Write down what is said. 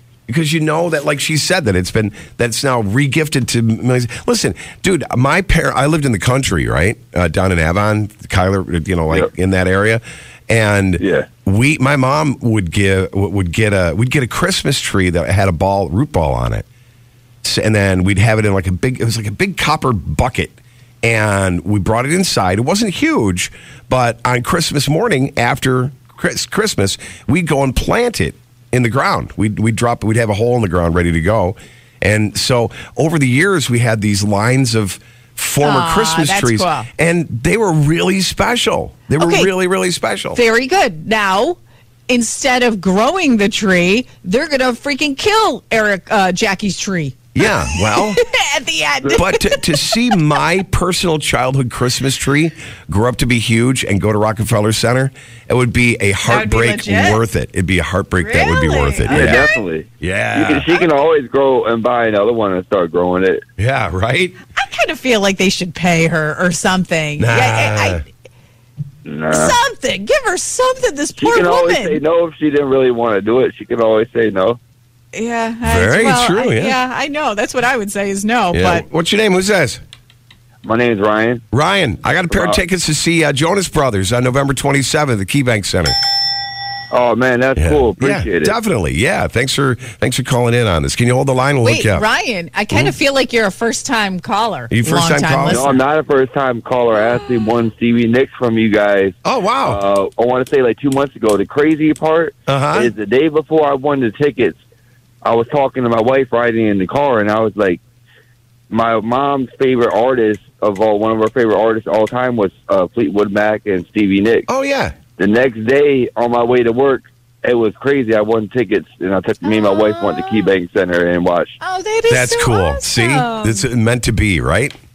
because you know that, like she said, that it's been that's now regifted to millions. Listen, dude, my parent. I lived in the country, right, uh, down in Avon, Kyler, you know, like Yep. in that area, and Yeah. we, my mom would give would get a would get a Christmas tree that had a ball root ball on it. S- and then we'd have it in like a big it was like a big copper bucket and we brought it inside it wasn't huge but on christmas morning after Chris, christmas we'd go and plant it in the ground we'd, we'd drop it we'd have a hole in the ground ready to go and so over the years we had these lines of former Aw, christmas that's trees cool. and they were really special they were Okay. really really special Very good. Now, instead of growing the tree, they're going to freaking kill Eric uh, Jackie's tree yeah well at the end. but to, to see my personal childhood Christmas tree grow up to be huge and go to Rockefeller Center, it would be a would be heartbreak legit. worth it. It'd be a heartbreak that would be Really? worth it. Yeah, Yeah. definitely. You can, Yeah. she can always grow and buy another one and start growing it. Yeah, right? I kind of feel like they should pay her or something. Nah. Yeah, Nah. I- I- something. Give her something. This she poor can always say woman. no if she didn't really want to do it. She can always say no. Yeah. I- Very well, true, I- yeah. I know. That's what I would say is no. Yeah. But What's your name? Who's this? My name's Ryan. Ryan. I got a pair of Rob. tickets to see uh, Jonas Brothers on November 27th at KeyBank Center. Oh man, that's Yeah. cool. Yeah, Appreciate it. Definitely. Yeah. Thanks for thanks for calling in on this. Can you hold the line? We'll wait, hook you up. Ryan, I kind of feel like you're a first time caller. Are Hmm? you first-time Long-time caller? No, listener. I'm not a first time caller. I actually won Stevie Nicks from you guys. Oh, wow. Uh, I want to say like two months ago. The crazy part Uh-huh. is the day before I won the tickets, I was talking to my wife riding in the car, and I was like, my mom's favorite artist of all, one of her favorite artists of all time was uh, Fleetwood Mac and Stevie Nicks. oh, yeah. The next day on my way to work, it was crazy. I won tickets, and I took me and my wife went Ah. to Key Bank Center and watched. Oh, that is That's so cool. Awesome. See? It's meant to be, right?